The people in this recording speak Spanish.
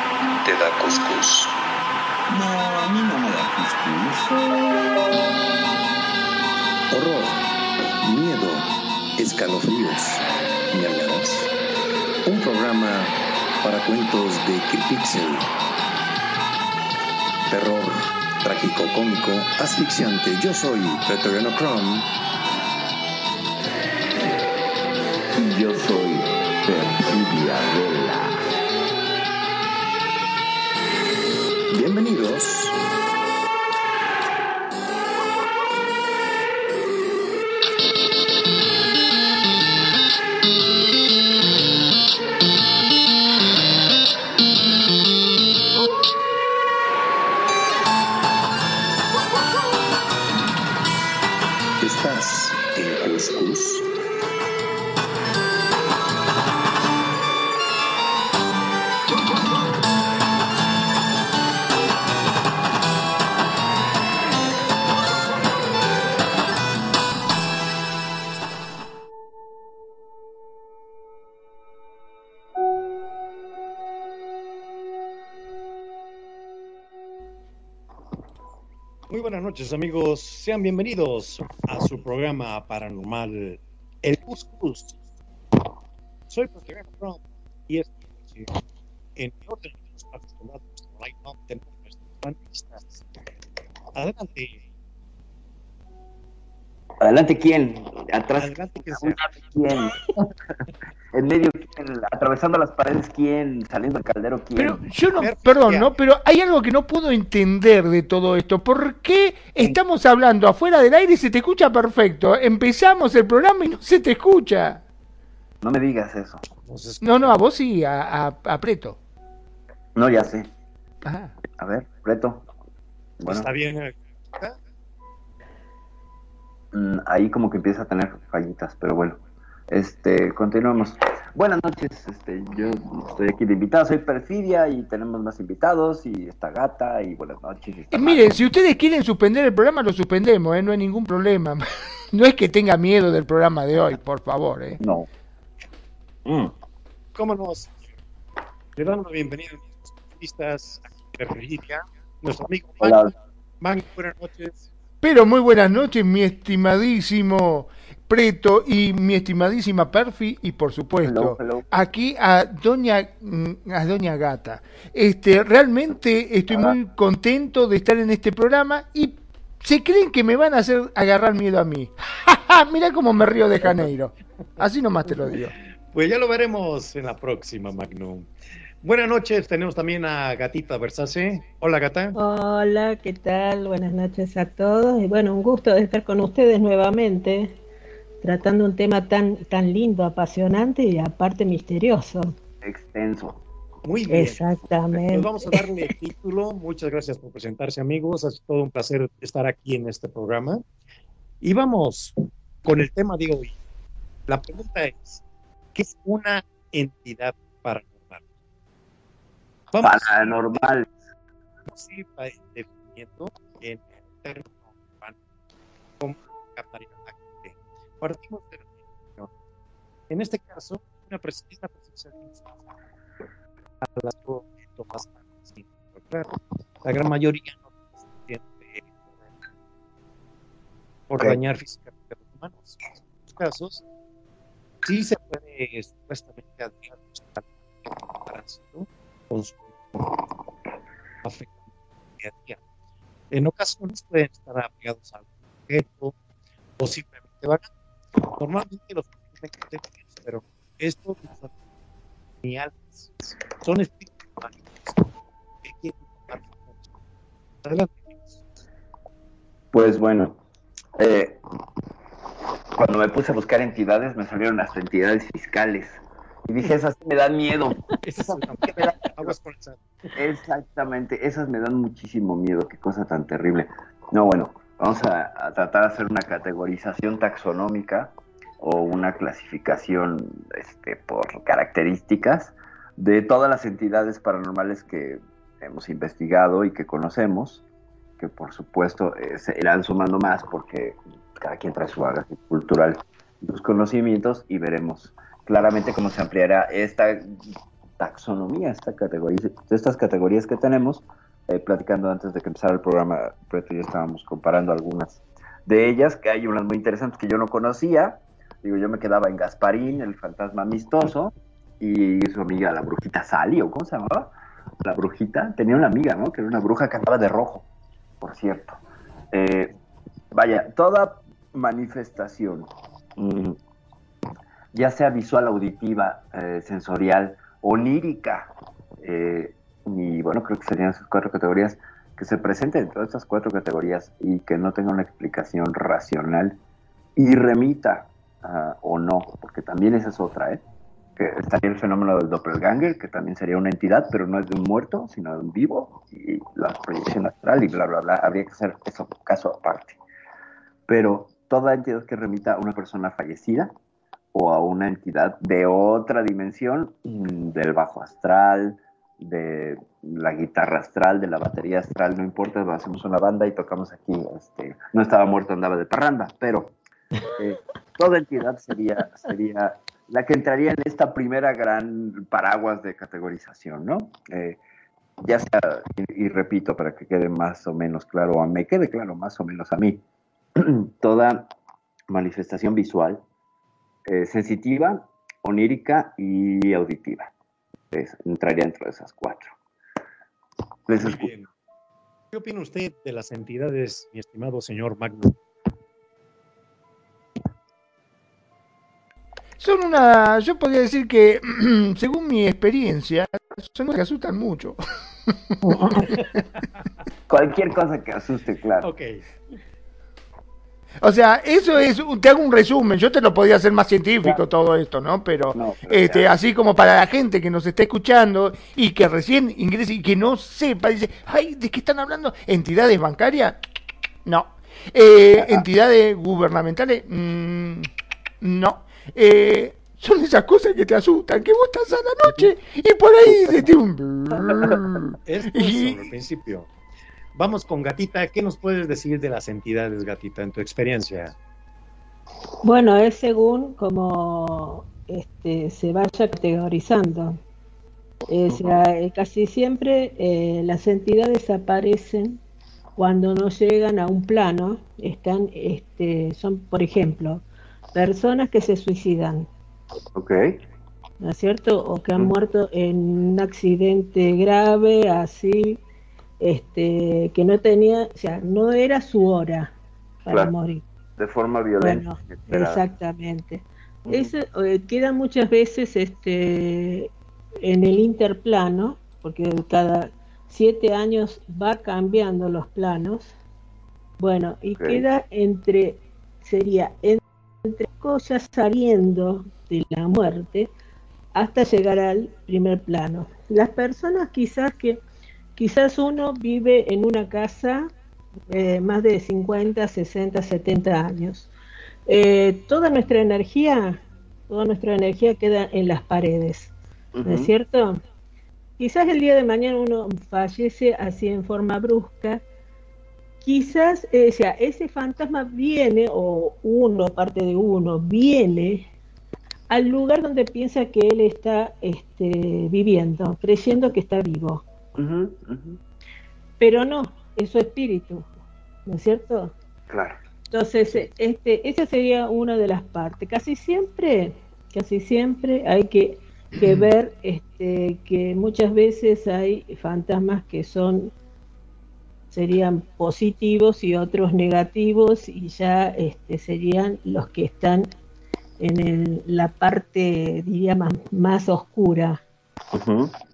asfixiante. Yo soy Pretoriano Chrome. Buenas noches amigos, sean bienvenidos a su programa paranormal El Cuscus. Soy Protegano Trump y esta noche, en el orden de los acostumbrados nuestro line-up tenemos nuestros panelistas. Adelante, Adelante, ¿quién? Atrás, adelante que sea. ¿quién? en medio, ¿quién? Atravesando las paredes, ¿quién? Saliendo del caldero, ¿quién? Pero yo no, perdón, ¿no? Pero hay algo que no puedo entender de todo esto. ¿Por qué estamos hablando afuera del aire y se te escucha perfecto? Empezamos el programa y no se te escucha. No me digas eso. No, no, a vos sí, a, a, a Preto. No, ya sé. Ajá. A ver, Preto. Bueno, Está bien. eh, mm, ahí como que empieza a tener fallitas, pero bueno. Este, continuamos. Buenas noches, este, yo estoy aquí de invitado, soy Perfidia y tenemos más invitados y está Gata y buenas noches. y Y miren, si ustedes quieren suspender el programa, lo suspendemos, ¿eh? No hay ningún problema. No es que tenga miedo del programa de hoy, por favor, ¿eh? No. Mm. ¿Cómo no? señor? Le damos la bienvenida a nuestros de Virginia, nuestro amigo. Manny. Manny, buenas noches. Pero muy buenas noches, mi estimadísimo Preto y mi estimadísima Perfi y por supuesto Hello, hello. aquí a doña mm, a doña Gata. Este, realmente estoy Hola. muy contento de estar en este programa y se creen que me van a hacer agarrar miedo a mí. Mira cómo me río de Janeiro. Así nomás te lo digo. Pues ya lo veremos en la próxima, Magnum. Buenas noches, tenemos también a Gatita Versace. Hola, Gata. Hola, ¿qué tal? Buenas noches a todos. Y bueno, un gusto de estar con ustedes nuevamente, tratando un tema tan, tan lindo, apasionante y aparte misterioso. Extenso. Muy bien. Exactamente. Pues vamos a darle título. Muchas gracias por presentarse, amigos. Es todo un placer estar aquí en este programa. Y vamos con el tema de hoy. La pregunta es, ¿qué es una entidad paranormal? Vamos Paranormal. ir definiendo en el término urbano cómo captaría. Partimos de la definición. En este caso, una un a las sin claro. La gran mayoría no se siente por Ok. dañar físicamente a los humanos. En estos casos, sí se puede supuestamente admirar un parásito con su el día a día. En ocasiones pueden estar apegados a algún objeto o simplemente vagando. Normalmente los pero estos son ni almas, son espíritus que quieren. Adelante. Pues bueno, eh, cuando me puse a buscar entidades me salieron las entidades fiscales. Y dije, esas me dan miedo. Exactamente, esas me dan muchísimo miedo. Qué cosa tan terrible. No, bueno, vamos a, a tratar de hacer una categorización taxonómica o una clasificación este, por características de todas las entidades paranormales que hemos investigado y que conocemos, que por supuesto eh, se irán sumando más porque cada quien trae su bagaje cultural sus conocimientos y veremos claramente cómo se ampliará esta taxonomía, esta categoría, estas categorías que tenemos, eh, platicando antes de que empezara el programa, Preto y yo estábamos comparando algunas de ellas, que hay unas muy interesantes que yo no conocía. Digo, yo me quedaba en Gasparín, el fantasma amistoso, y su amiga, la brujita Sally, o cómo se llamaba, la brujita, tenía una amiga, ¿no? Que era una bruja que andaba de rojo, por cierto. Eh, vaya, toda manifestación, mm, ya sea visual, auditiva, eh, sensorial, onírica, eh, y bueno, creo que serían esas cuatro categorías, que se presente en todas estas cuatro categorías y que no tenga una explicación racional y remita ah, o no, porque también esa es otra, ¿eh? que estaría el fenómeno del doppelganger, que también sería una entidad, pero no es de un muerto, sino de un vivo, y la proyección astral y bla, bla, bla, habría que hacer eso caso aparte. Pero toda entidad que remita a una persona fallecida o a una entidad de otra dimensión, mm, del bajo astral, de la guitarra astral, de la batería astral, no importa, hacemos una banda y tocamos aquí, este, no estaba muerto, andaba de parranda, pero eh, toda entidad sería, sería la que entraría en esta primera gran paraguas de categorización, ¿no? Eh, ya sea, y, repito para que quede más o menos claro, a me quede claro más o menos a mí, toda manifestación visual, eh, sensitiva, onírica y auditiva. Entraría dentro de esas cuatro. ¿Qué opina usted de las entidades, mi estimado señor Magno? Son una, yo podría decir que, según mi experiencia, son cosas que asustan mucho. Cualquier cosa que asuste, claro. Ok. O sea, eso es, te hago un resumen, yo te lo podía hacer más científico todo esto, ¿no? Pero, este, así como para la gente que nos está escuchando y que recién ingrese y que no sepa, dice, ay, ¿de qué están hablando? ¿Entidades bancarias? No. Eh, ¿Entidades gubernamentales? Mm, no. Eh, son esas cosas que te asustan, que vos estás a la noche y por ahí se te un... Es y... al principio. Vamos con Gatita, ¿qué nos puedes decir de las entidades, Gatita, en tu experiencia? Bueno, es según como este, se vaya categorizando. Eh, casi siempre eh, las entidades aparecen cuando no llegan a un plano, están, este, son, por ejemplo, personas que se suicidan. Ok. ¿No es cierto? O que han muerto en un accidente grave, así, este, que no tenía, o sea, no era su hora para morir. De forma violenta. exactamente. Eso, eh, queda muchas veces este, en el interplano, porque cada siete años va cambiando los planos. Bueno, y queda entre, sería entre cosas saliendo de la muerte hasta llegar al primer plano. Las personas quizás que, quizás uno vive en una casa eh, más de 50, 60, 70 años. Eh, toda nuestra energía, toda nuestra energía queda en las paredes, ¿no es cierto? Quizás el día de mañana uno fallece así en forma brusca quizás eh, sea, ese fantasma viene, o uno, parte de uno, viene al lugar donde piensa que él está este, viviendo, creyendo que está vivo. Pero no, es su espíritu, ¿no es cierto? Claro. Entonces, este, esa sería una de las partes. Casi siempre, casi siempre hay que, que ver este, que muchas veces hay fantasmas que son serían positivos y otros negativos y ya este, serían los que están en la parte, diría, más, oscura. es